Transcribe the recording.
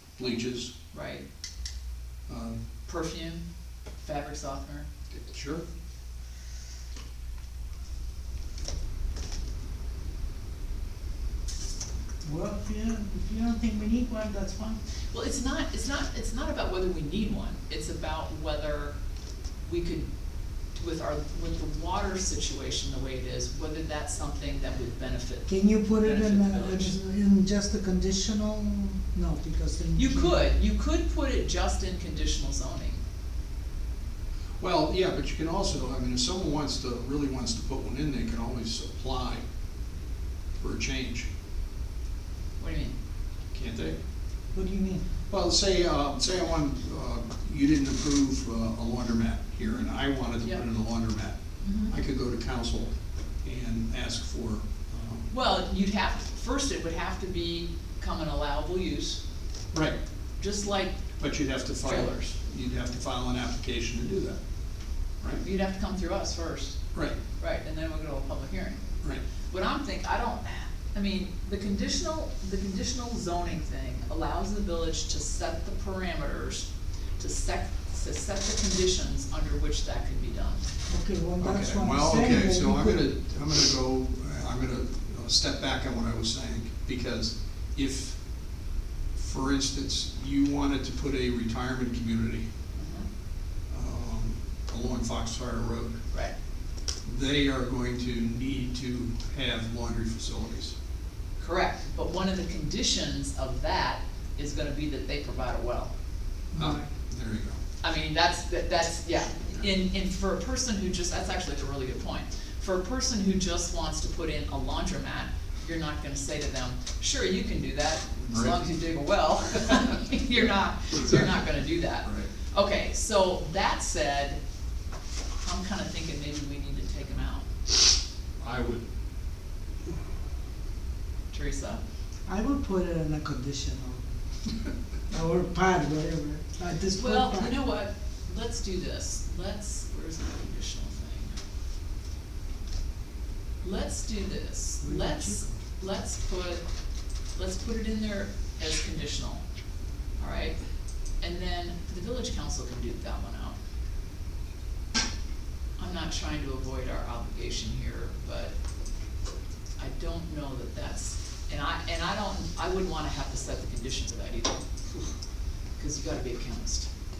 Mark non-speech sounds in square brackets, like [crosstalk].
bleaches, Right, um, perfume, fabric softener, sure. Well, if you, don't- if you don't think we need one, that's fine. Well, it's not, it's not, it's not about whether we need one, it's about whether we could, with our, with the water situation the way it is, whether that's something that would benefit. Can you put it in, Benefit a- village. in just a conditional, no, because then. You could, you could put it just in conditional zoning. Well, yeah, but you can also, I mean, if someone wants to, really wants to put one in, they can always apply for a change, What do you mean? can't they? What do you mean? Well, say, uh, say I want, uh, you didn't approve uh, a laundromat here, and I wanted to Yeah. put in a laundromat. I could go to council and ask for, um, Well, you'd have, first it would have to be become an allowable use, right, just like but you'd have to file, Trailers. you'd have to file an application to do that. Right, you'd have to come through us first, right, right, and then we go to a public hearing. right. What I'm think, I don't, I mean, the conditional, the conditional zoning thing allows the village to set the parameters, to set, to set the conditions under which that could be done. Okay, well, that's Okay, what well, I'm saying. okay, that so you I'm could- gonna, I'm gonna go, I'm gonna uh, step back on what I was saying, because if, for instance, you wanted to put a retirement community, um, along Foxfire Road, Right. they are going to need to have laundry facilities. Correct, but one of the conditions of that is gonna be that they provide a well. Ah, Right. There you go. I mean, that's, that- that's, yeah, in, in, for a person who just, that's actually a really good point. For a person who just wants to put in a laundromat, you're not gonna say to them, sure, you can do that, as long as you dig a well. [laughs] You're not, you're not gonna do that. Right. Okay, so that said, I'm kinda thinking maybe we need to take them out. I would. Teresa? I would put it in [laughs] a conditional, or part, whatever, at this point. Well, part. you know what, let's do this, let's, where's the conditional thing? Let's do this, Where did let's, let's put, let's put it in there as conditional, alright? And then the village council can duke that one out. I'm not trying to avoid our obligation here, but I don't know that that's, and I, and I don't, I wouldn't wanna have to set the conditions of that either, cause you gotta be a chemist.